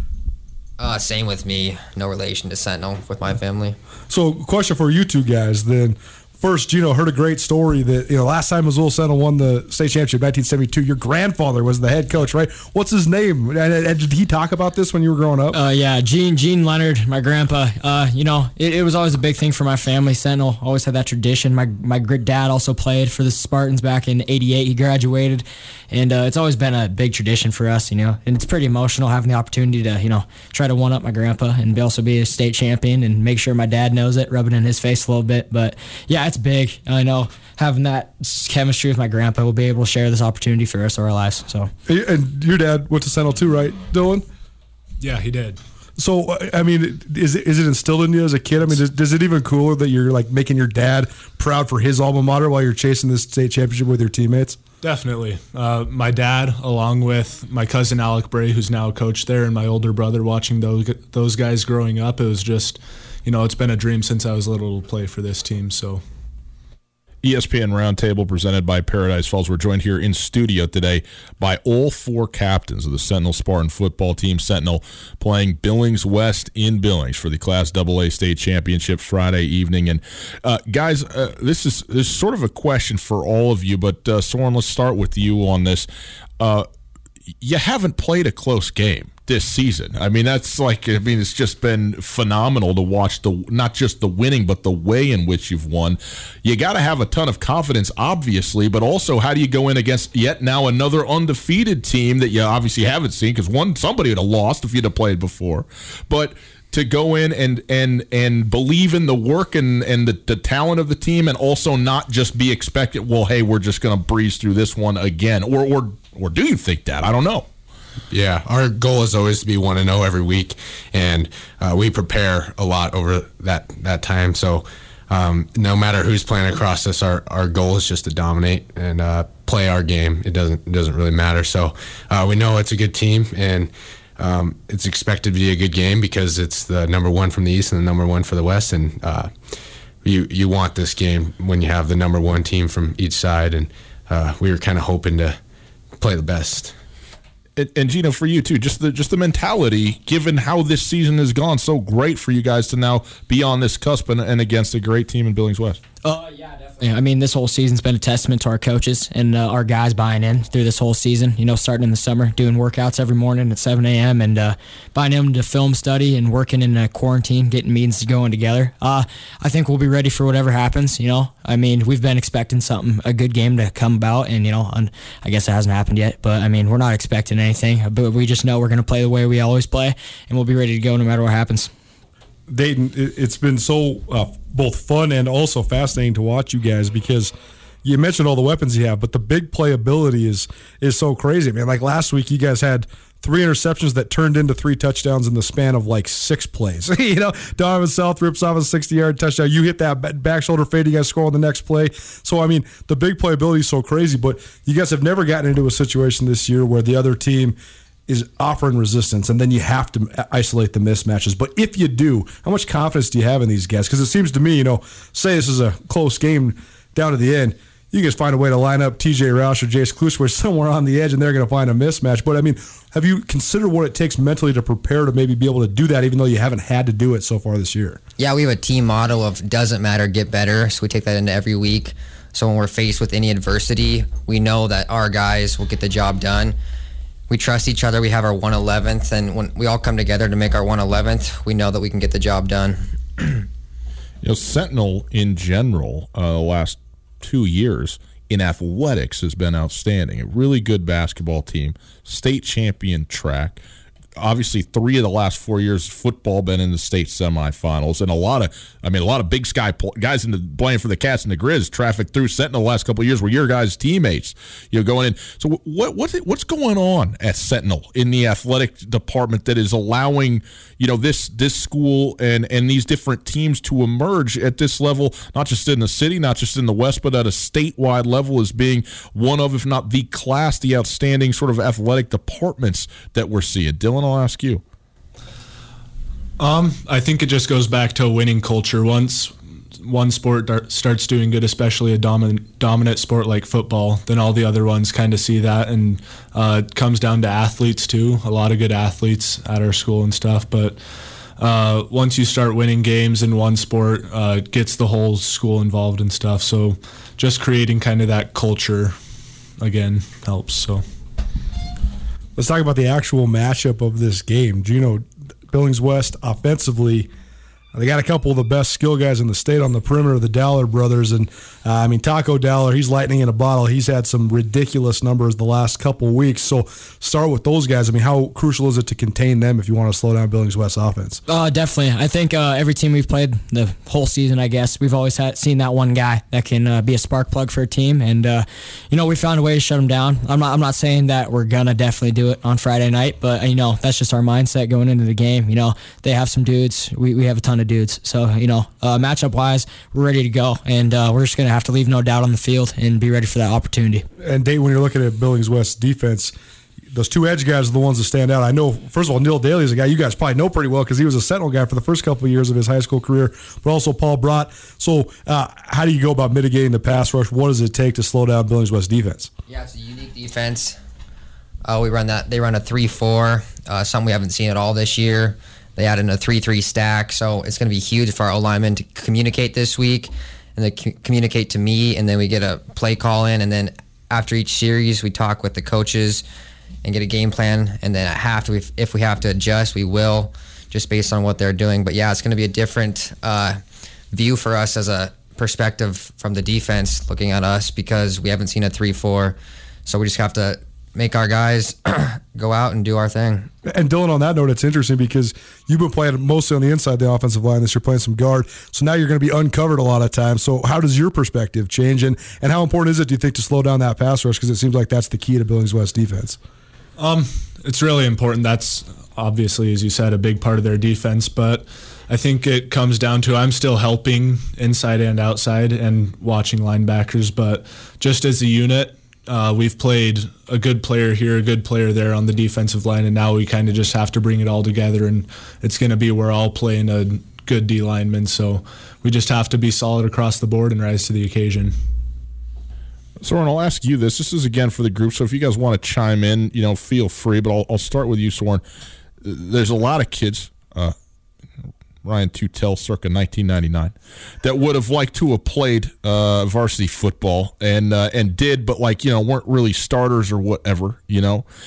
Uh, same with me. No relation to Sentinel with my family. So, question for you two guys then. First, you know, heard a great story that you know last time Missoula Sentinel won the state championship, in 1972. Your grandfather was the head coach, right? What's his name? And, and did he talk about this when you were growing up? Uh, yeah, Gene Gene Leonard, my grandpa. Uh, you know, it, it was always a big thing for my family. Sentinel always had that tradition. My my dad also played for the Spartans back in '88. He graduated, and uh, it's always been a big tradition for us. You know, and it's pretty emotional having the opportunity to you know try to one up my grandpa and be also be a state champion and make sure my dad knows it, rubbing it in his face a little bit. But yeah, it's big. I know having that chemistry with my grandpa will be able to share this opportunity for the rest of our lives. So. And your dad went to Sentinel too, right, Dylan? Yeah, he did. So, uh, I mean, is it, is it instilled in you as a kid? I mean, does, does it even cooler that you're like making your dad proud for his alma mater while you're chasing this state championship with your teammates? Definitely. Uh, my dad, along with my cousin Alec Bray, who's now a coach there, and my older brother, watching those those guys growing up, it was just, you know, it's been a dream since I was little to play for this team. So ESPN Roundtable presented by Paradise Falls. We're joined here in studio today by all four captains of the Sentinel Spartan football team. Sentinel playing Billings West in Billings for the Class AA State Championship Friday evening. And uh, guys, uh, this is this is sort of a question for all of you, but uh, Soren, let's start with you on this. You haven't played a close game this season. I mean, that's like I mean, it's just been phenomenal to watch the not just the winning, but the way in which you've won. You got to have a ton of confidence, obviously, but also how do you go in against yet now another undefeated team that you obviously haven't seen because one somebody would have lost if you'd have played before, but to go in and and and believe in the work and and the, the talent of the team and also not just be expected well hey we're just going to breeze through this one again or or or do you think that i don't know Yeah, our goal is always to be one to zero every week, and uh, we prepare a lot over that that time. So um, no matter who's playing across us, our, our goal is just to dominate and uh, play our game. It doesn't it doesn't really matter. So uh, we know it's a good team, and um, it's expected to be a good game because it's the number one from the east and the number one for the west, and uh, you you want this game when you have the number one team from each side, and uh, we were kind of hoping to play the best. and, and Gino, for you too, just the just the mentality, given how this season has gone, so great for you guys to now be on this cusp and, and against a great team in Billings West. Uh, yeah, definitely. I mean, this whole season's been a testament to our coaches and uh, our guys buying in through this whole season. You know, starting in the summer, doing workouts every morning at 7 a.m. and uh, buying into film study and working in a quarantine, getting meetings going together. Uh, I think we'll be ready for whatever happens. You know, I mean, we've been expecting something, a good game to come about, and you know, I guess it hasn't happened yet. But I mean, we're not expecting anything. But we just know we're going to play the way we always play, and we'll be ready to go no matter what happens. Dayton, it, it's been so uh, both fun and also fascinating to watch you guys because you mentioned all the weapons you have, but the big playability is is so crazy. I mean, like last week, you guys had three interceptions that turned into three touchdowns in the span of like six plays. you know, Donovan South rips off a 60 yard touchdown. You hit that back shoulder fade, you guys score on the next play. So, I mean, the big playability is so crazy, but you guys have never gotten into a situation this year where the other team is offering resistance, and then you have to isolate the mismatches. But if you do, how much confidence do you have in these guys? Because it seems to me, you know, say this is a close game down to the end, you guys find a way to line up TJ Roush or Jace Kluswich somewhere on the edge, and they're going to find a mismatch. But I mean, have you considered what it takes mentally to prepare to maybe be able to do that, even though you haven't had to do it so far this year? Yeah, we have a team motto of doesn't matter, get better. So we take that into every week. So when we're faced with any adversity, we know that our guys will get the job done. We trust each other. We have our 111th, and when we all come together to make our 111th, we know that we can get the job done. you know, Sentinel in general, uh, last two years in athletics has been outstanding. A really good basketball team, state champion track obviously three of the last four years football been in the state semifinals and a lot of i mean a lot of big sky guys in the playing for the cats and the griz traffic through sentinel the last couple of years were your guys teammates you know going in. So what what what's going on at sentinel in the athletic department that is allowing you know this this school and and these different teams to emerge at this level not just in the city not just in the west but at a statewide level as being one of if not the class the outstanding sort of athletic departments that we're seeing? Dylan I'll ask you. Um, I think it just goes back to a winning culture. Once one sport starts doing good, especially a dominant dominant sport like football, then all the other ones kind of see that, and uh, it comes down to athletes too. A lot of good athletes at our school and stuff, but. Uh, once you start winning games in one sport, uh, it gets the whole school involved and stuff. So, just creating kind of that culture again helps. So. Let's talk about the actual matchup of this game. Gino Billings West offensively they got a couple of the best skill guys in the state on the perimeter, the Dowler brothers, and uh, I mean Taco Dowler. He's lightning in a bottle. He's had some ridiculous numbers the last couple weeks. So start with those guys. I mean, how crucial is it to contain them if you want to slow down Billings West offense? Uh, definitely. I think uh, every team we've played the whole season, I guess we've always had seen that one guy that can uh, be a spark plug for a team, and uh, you know we found a way to shut him down. I'm not. I'm not saying that we're gonna definitely do it on Friday night, but you know that's just our mindset going into the game. You know they have some dudes. We we have a ton of dudes. So you know, uh, matchup wise, we're ready to go, and uh, we're just going to have to leave no doubt on the field and be ready for that opportunity. And Dave, when you're looking at Billings West defense, those two edge guys are the ones that stand out. I know, first of all, Neil Daly is a guy you guys probably know pretty well because he was a Sentinel guy for the first couple of years of his high school career, but also Paul Brott. So, uh, how do you go about mitigating the pass rush? What does it take to slow down Billings West defense? Yeah, it's a unique defense. Uh, we run that. They run a three-four, uh, something we haven't seen at all this year. They added a 3 3 stack. So it's going to be huge for our O to communicate this week and they communicate to me. And then we get a play call in. And then after each series, we talk with the coaches and get a game plan. And then at half, if we have to adjust, we will just based on what they're doing. But yeah, it's going to be a different uh, view for us as a perspective from the defense looking at us because we haven't seen a 3 4. So we just have to make our guys go out and do our thing. And Dylan, on that note, it's interesting because you've been playing mostly on the inside the offensive line. This you're playing some guard, so now you're going to be uncovered a lot of times. So how does your perspective change, and and how important is it, do you think, to slow down that pass rush? Because it seems like that's the key to Billings West defense. Um, it's really important. That's obviously, as you said, a big part of their defense, but. I think it comes down to I'm still helping inside and outside and watching linebackers, but just as a unit, uh, we've played a good player here, a good player there on the defensive line, and now we kind of just have to bring it all together. And it's going to be we're all playing a good D lineman, so we just have to be solid across the board and rise to the occasion. Soren, I'll ask you this. This is again for the group, so if you guys want to chime in, you know, feel free. But I'll, I'll start with you, Soren. There's a lot of kids uh, Ryan Tootell circa 1999 that would have liked to have played uh, varsity football and uh, and did, but like you know weren't really starters or whatever, you know.